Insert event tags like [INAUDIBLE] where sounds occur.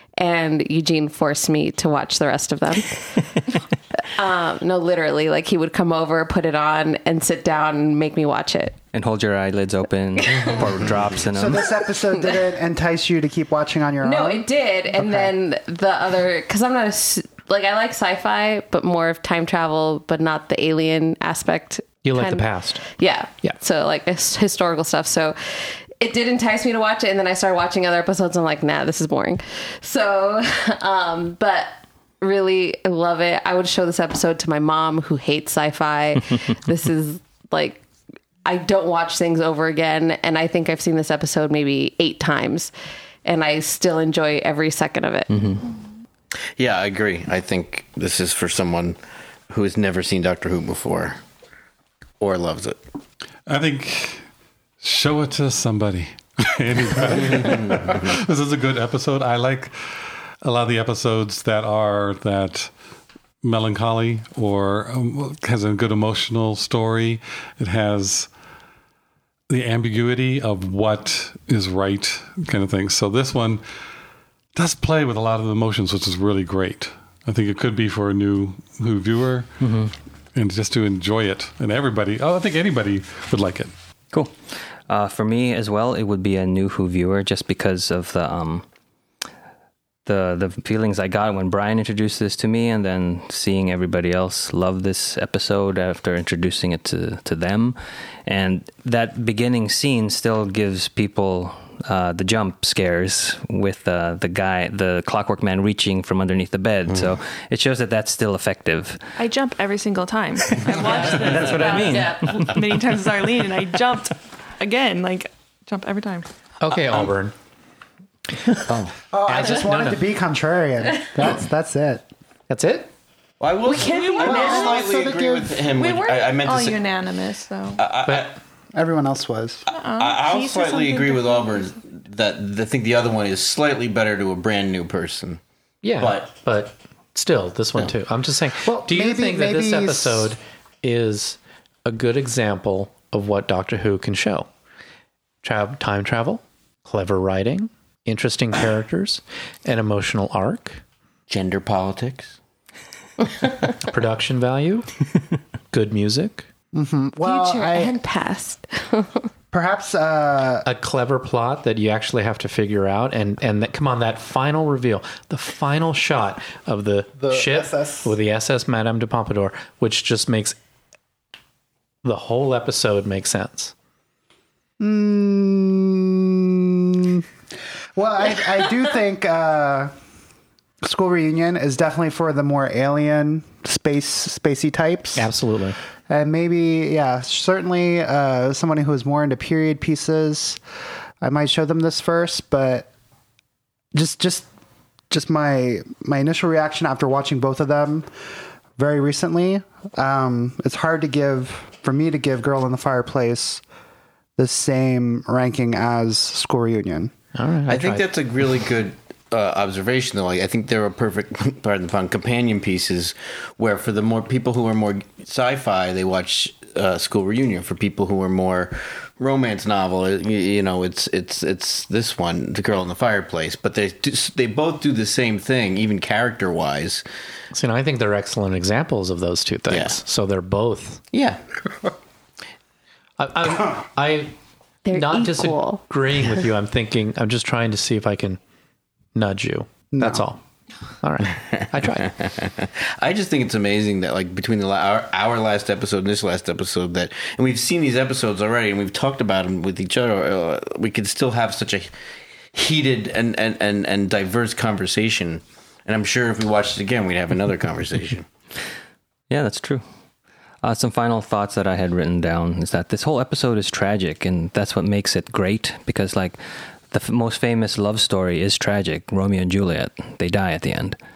and Eugene forced me to watch the rest of them. um, no, literally, like he would come over, put it on, and sit down and make me watch it. And hold your eyelids open or drops in So them. this episode didn't entice you to keep watching on your No, own. it did. And then the other, because I'm not a, s- like, I like sci fi, but more of time travel, but not the alien aspect. You like kind- the past. Yeah. Yeah. So, like, it's historical stuff. So, it did entice me to watch it. And then I started watching other episodes. I'm like, nah, this is boring. So, [LAUGHS] um, but really I love it. I would show this episode to my mom who hates sci fi. this is like, I don't watch things over again. And I think I've seen this episode maybe eight times. And I still enjoy every second of it. Yeah, I agree. I think this is for someone who has never seen Doctor Who before or loves it. I think show [LAUGHS] it to somebody. Anybody. this is a good episode. I like. a lot of the episodes that are that melancholy or um, has a good emotional story. It has the ambiguity of what is right kind of thing. So this one does play with a lot of the emotions, which is really great. I think it could be for a new new viewer and just to enjoy it. And everybody, oh, I think anybody would like it. Cool. Uh, for me as well, it would be a new Who viewer just because of the um, the the feelings I got when Brian introduced this to me, and then seeing everybody else love this episode after introducing it to to them, and that beginning scene still gives people. Uh, the jump scares with uh, the guy, the clockwork man reaching from underneath the bed. So it shows that that's still effective. I jump every single time. I watched this. That's what I mean. Many times as Arlene, and I jumped again. Like jump every time. Okay, Auburn. Oh, I just wanted to be contrarian. That's that's it. That's it. Well, I will. We can't be I unanimous. So will slightly that agree gives- with him. We which were Oh, I, I I, meant all to say, unanimous, though. Everyone else was. Uh, he I, I'll said slightly something agree with different. Auburn that the- I think the other one is slightly better to a brand new person. Yeah, But- but still, this one too. I'm just saying. Well, do you maybe- think that this maybe s- episode is a good example of what Doctor Who can show? Tra- time travel, clever writing, interesting characters, an emotional arc, Gender politics. production [LAUGHS] value, good music, Well, Future I- and past. perhaps uh, a clever plot that you actually have to figure out, and and that, come on, that final reveal, the final shot of the, The ship SS. with the SS Madame de Pompadour, which just makes the whole episode make sense. mm, well, I, I do think uh, school reunion is definitely for the more alien space spacey types. Absolutely. and Uh, maybe yeah certainly uh, someone who is more into period pieces i might show them this first but just just just my my initial reaction after watching both of them very recently um, it's hard to give for me to give girl in the fireplace the same ranking as school reunion All right. I think that's a really good uh, observation, though. Like, I think there are perfect, [LAUGHS] pardon the pun, companion pieces where for the more people who are more sci-fi, they watch uh, School Reunion. For people who are more romance novel, y- you know, it's it's it's this one, The Girl in the Fireplace. But they do, they both do the same thing, even character wise. you know, I think they're excellent examples of those two things. Yeah. So they're both. Yeah, I, I'm, I They're not equal. disagreeing with you. I'm thinking. I'm just trying to see if I can nudge you. That's all. All [LAUGHS] right. I tried. I just think it's amazing that like between the la- our, our last episode and this last episode that and we've seen these episodes already and we've talked about them with each other uh, we could still have such a heated and and and, and diverse conversation and I'm sure if we watched it again we'd have another [LAUGHS] conversation. Yeah, that's true. Uh, some final thoughts that I had written down is that this whole episode is tragic, and that's what makes it great because, like, the f- most famous love story is tragic Romeo and Juliet. They die at the end.